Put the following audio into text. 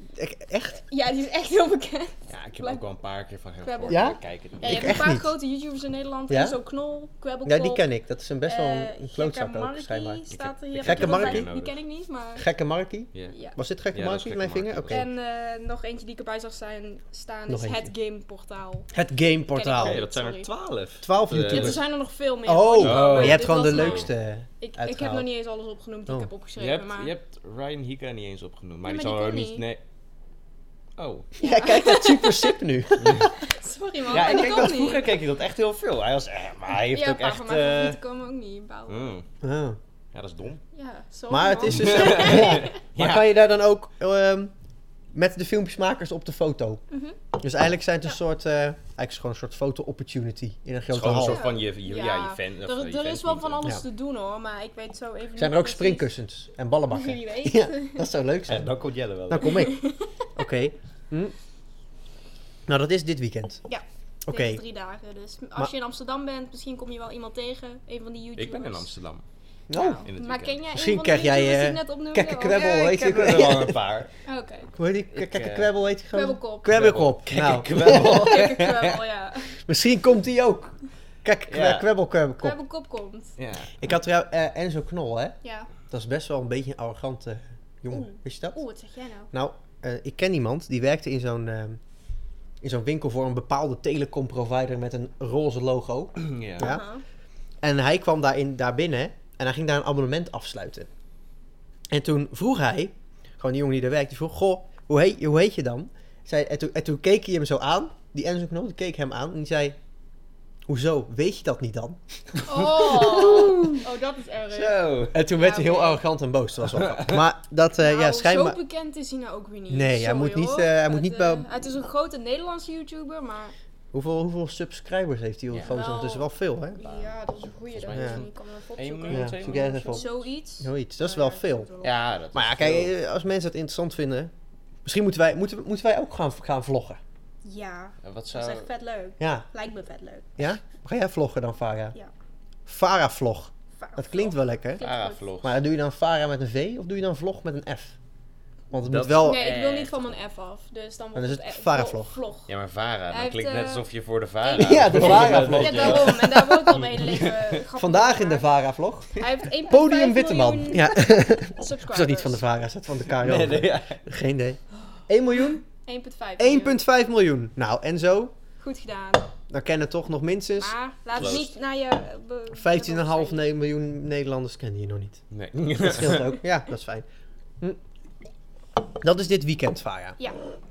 E- Echt? Ja, die is echt heel bekend. Ja, ik heb Leuk. ook wel een paar keer van hem Kwebbel. Ja? gehoord. maar ik kijk het niet. Ja, je Ik hebt een echt paar niet. grote YouTubers in Nederland. Ja? Ja? Zo Knol, Kwebbelkop. Ja, die ken ik. Dat is een best wel eh, een- een klootzak Gekka ook, Markie schijnbaar. staat er hier. Gekke Ik heb er Markie? bij- Die ken ik niet, maar... Gekke Markie? Ja. Ja. Was dit gekke Ja, dat is Markie in mijn gekke vinger? Oké. Markie, En eh, nog eentje die ik erbij zag zijn, staan Nog is eentje. Het Game Portaal. Het gameportaal. Ken Oké, ik dat zijn er Sorry. twaalf. 12 Eh, Ja, er YouTubers. zijn er nog veel meer. Oh, hoor. Oh. maar Maar je hebt dit gewoon de was nou- leukste. Ik, ik heb uitgehaald. nog niet eens alles opgenoemd die Oh. ik heb Je opgeschreven, hebt, maar... je hebt Ryan Hika niet eens opgenoemd, maar Ja, die maar zal die er ken niet... ik. Nee. Oh. Ja, kijk dat super sip nu. Sorry man, Ja, ik die denk kon dat niet. vroeger keek hij dat echt heel veel. Hij was echt... Maar hij heeft ja, ook paar van echt... mijn eh, favorieten komen ook niet bouwen. mm. Oh. Ja, dat is dom. Ja, sorry Maar het man. is dus... Ja. Maar Ja. kan je daar dan ook ehm, met de filmpjesmakers op de foto? Mhm. Dus eigenlijk zijn het een soort... eh, eigenlijk is het gewoon een soort foto-opportunity in een Het is grote gewoon een hal. soort van je, je, ja. je fan. of, Er, eh, je er is wel fanclub. van alles Ja. te doen hoor, maar ik weet zo even Zijn er niet ook precies. springkussens en ballenbakken? Wie weet. Ja, dat zou leuk Ja, zijn. dan komt Jelle wel. Nou, kom ik. Oké. Hm. Nou, dat is dit weekend. Ja. Oké. Deze drie dagen. Dus als Maar- je in Amsterdam bent, misschien kom je wel iemand tegen. Een van die YouTubers. ik ben in Amsterdam. Nou, in het maar weekend. ken jij Misschien een van de krijg jij, YouTubers die eh, ik net opnoemde? kekkekweb- Ja, weet ik je- heb er wel een paar. Oh, Oké, hoe heet die? Ik, Kijk, eh, kwebbel heet die gewoon? kwebbelkop. Kwebbelkop. Nou, Kekkekweb. Kekkerkwebbel, ja. misschien komt die ook. Kijk, kwe- Ja. kwebbel, kwebbelkop. Kwebbelkop komt. Ja. Ik had trouwens eh, Enzo Knol, hè. Ja. Dat is best wel een beetje een arrogante jongen. Oeh. Wist je dat? Oeh, wat zeg jij nou? Nou, eh, ik ken iemand die werkte in zo'n ehm, in zo'n winkel voor een bepaalde telecomprovider met een roze logo. ja. Ja. Aha. En hij kwam daarin, daar binnen en hij ging daar een abonnement afsluiten. En toen vroeg hij, gewoon die jongen die daar werkt, die vroeg, goh, hoe heet, hoe heet je dan? Zei, en, toen, en toen keek hij hem zo aan, die Enzo Knol, die keek hem aan en die zei, hoezo, weet je dat niet dan? Oh. oh, dat is erg. Zo. En toen werd Ja, hij heel oké. arrogant en boos, dat was wel grappig. Maar dat, eh, Nou, ja, schijnbaar... Zo bekend is hij nou ook weer niet. Nee, hij Sorry, moet niet, hoor. eh, hij Het, moet niet eh, bij- Het is een grote Nederlandse YouTuber, maar... Hoeveel, hoeveel subscribers heeft die Ja. gozer? Wel- Dat is wel veel, hè? Ja, dat is een goeie. Volgens Dat mij is is niet. Ik kan hem even één opzoeken. miljoen, Ja, twee zoek miljoen, jij even op. Zoiets. Zoiets, dat is Eh, wel ik veel. moet wel- Ja, dat Maar ja, is kijk, veel. eh, als mensen het interessant vinden, misschien moeten wij, moeten, moeten wij ook gaan, gaan vloggen. Ja, En Wat dat is zou... echt vet leuk. Ja, Lijkt me vet leuk. ja? Ga jij vloggen dan, Farah? Ja. Farah vlog. Va- Dat klinkt wel lekker. Klinkt Farah goed. vlog. Maar doe je dan Farah met een V of doe je dan vlog met een F? Want het Dat- moet wel... Nee, ik wil niet echt van mijn F af. Dus dan, Dan is wordt het e- Varavlog. vlog. Ja, maar Vara, Hij dat klinkt heeft, net eh, alsof je voor de Vara... Ja, de Vara vlog. Ja, daarom. En daar wil ik al mee leven. Grappig Vandaag in de gemaakt. Farah vlog. Hij heeft 1,5 Podium Witteman. miljoen Ja, is subscribers. dat niet van de Farah, is dat van de KRO? Nee, nee, ja. Geen idee. 1 miljoen? 1,5 miljoen. 1,5 miljoen. Nou, en zo. Goed gedaan. Dan kennen toch nog minstens Maar laat het Closed. niet naar je... eh, be- 15,5 ne- miljoen Nederlanders kennen hier nog niet. Nee. Dat scheelt ook. Ja, dat is fijn. Hm. Dat is dit weekend, Vara. Ja.